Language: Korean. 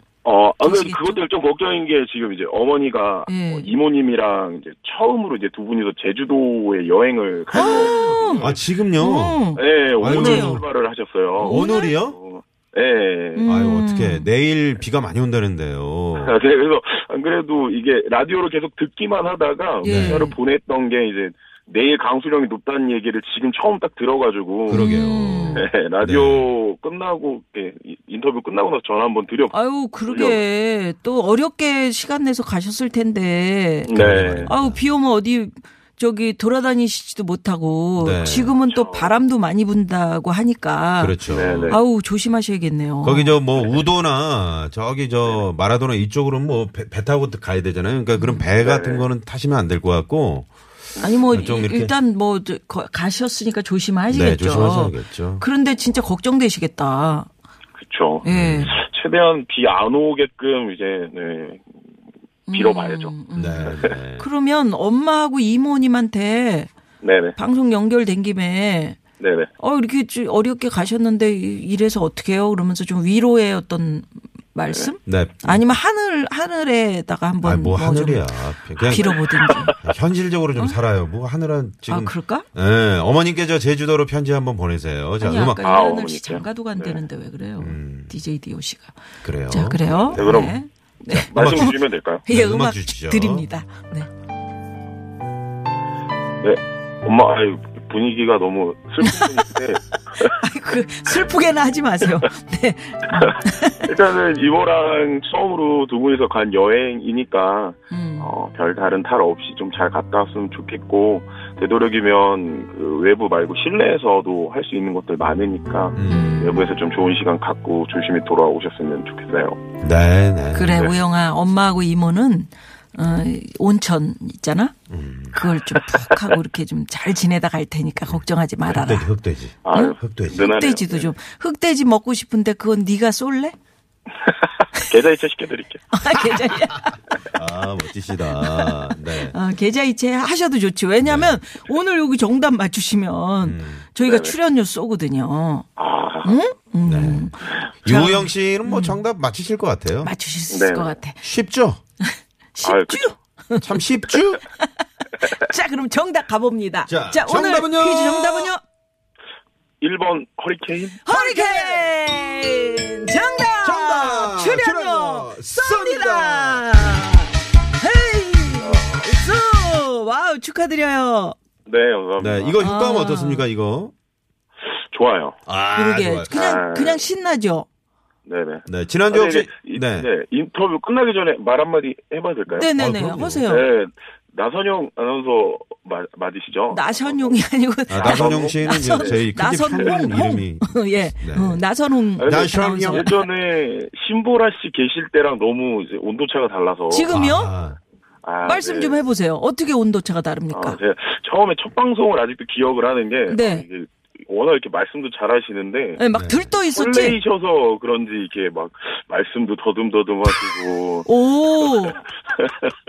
어, 아, 근데 계시겠죠? 그것들 좀 걱정인 게 지금 이제 어머니가 예. 어, 이모님이랑 이제 처음으로 이제 두 분이서 제주도에 여행을 가요. 음. 아 지금요. 어. 네, 오늘 언제요? 출발을 하셨어요. 오늘이요? 어, 네. 음. 아유 어떻게 내일 비가 많이 온다는데요. 아, 네, 그래서 안 그래도 이게 라디오로 계속 듣기만 하다가 예. 문자를 보냈던 게 이제 내일 강수량이 높다는 얘기를 지금 처음 딱 들어가지고 그러게요. 음. 네, 라디오 끝나고 예, 이렇게 이- 인터뷰 끝나고 나서 전화 한번 드려. 아유 그러게 또 어렵게 시간 내서 가셨을 텐데. 네. 아우 비 오면 어디 저기 돌아다니시지도 못하고 네. 지금은 또 바람도 많이 분다고 하니까 그렇죠. 네, 네. 아우 조심하셔야겠네요. 거기 저 뭐 우도나 저기 저 마라도나 이쪽으로는 뭐 배 타고 가야 되잖아요. 그러니까 그런 네. 배 같은 거는 타시면 안 될 것 같고 아니 뭐 좀 이렇게- 일단 뭐 저- 거- 가셨으니까 조심하시겠죠. 네, 조심하셔야겠죠. 그런데 진짜 걱정되시겠다. 그렇죠. 음. 예. 최대한 비 안 오게끔 이제 네, 빌어봐야죠. 음. 네, 네. 그러면 엄마하고 이모님한테 네네. 방송 연결된 김에 네네. 어 이렇게 좀 어렵게 가셨는데 이- 이래서 어떡해요? 그러면서 좀 위로의 어떤 말씀? 네. 아니면 하늘 하늘에다가 한번 아니 뭐 좀 하늘이야. 그냥 아, 빌어보든지. 현실적으로 좀 살아요. 뭐 하늘은 지금 아 그럴까? 예, 어머님께 저 제주도로 편지 한번 보내세요. 자, 아니 음악 네. 음. 아까 아, 이하늘 어머니께요? 씨 장가도 간다는데 왜 그래요? DJ 디오 씨가. 그래요. 자 그래요. 네, 그럼. 네. 말씀 주시면 될까요? 네, 예, 음악 음악 주시죠. 드립니다. 네. 네. 엄마, 아유, 분위기가 너무 슬픈데 아이, 그 슬프게나 하지 마세요. 네. 일단은 이모랑 처음으로 두 분이서 간 여행이니까 음. 어, 별다른 탈 없이 좀 잘 갔다 왔으면 좋겠고 되도록이면 그 외부 말고 실내에서도 할 수 있는 것들 많으니까 음. 외부에서 좀 좋은 시간 갖고 조심히 돌아오셨으면 좋겠어요. 네, 네. 그래 우영아 엄마하고 이모는 어, 온천 있잖아. 음. 그걸 좀 푹 하고 이렇게 좀 잘 지내다 갈 테니까 걱정하지 말아라. 흑돼지, 흑돼지. 아유, 어? 흑돼지. 누나네요. 흑돼지도 좀 흑돼지 먹고 싶은데 그건 네가 쏠래? 계좌이체 시켜드릴게요. 계좌 이체. 아, 멋지시다. 네. 어, 계좌 이체 하셔도 좋지. 왜냐하면 오늘 여기 정답 맞추시면 저희가 출연료 쏘거든요. 아, 음, 유우영 씨는 뭐 정답 맞히실 것 같아요. 맞추실 수 있을 네. 것 같아. 쉽죠? 아유, 쉽죠? 참 쉽죠? 자, 그럼 정답 가봅니다. 자, 자, 오늘 정답은요? 퀴즈 정답은요? 1번 허리케인? 허리케인! 정답! 정답! 출연료 출연료 쏩니다! 헤이! 쏘! 와우, 축하드려요. 네, 감사합니다. 네, 이거 효과음 아. 어떻습니까, 이거? 좋아요. 아, 그러게. 좋아요. 그냥, 아. 그냥 신나죠? 네네. 네, 지난주 아, 혹시, 이- 네. 네, 인터뷰 끝나기 전에 말 한마디 해봐도 될까요? 네네네. 아, 그럼요. 하세요. 네, 나선영 아나운서 마- 맞으시죠? 나선용이 아니고. 아, 나선영 씨는 이제 나선- 저희 큰집 나선홍. 형 이름이. 예. 네. 어, 나선홍. 아니, 나선홍. 아나운서. 예전에 신보라 씨 계실 때랑 너무 이제 온도차가 달라서 지금요? 아, 아, 말씀 네. 좀 해보세요. 어떻게 온도차가 아, 다릅니까? 제가 처음에 첫 방송을 아직도 기억을 하는 게 네. 이게 워낙 이렇게 말씀도 잘하시는데 네, 막 들떠 있었지? 설레이셔서 그런지 이렇게 막 말씀도 더듬더듬하시고 오.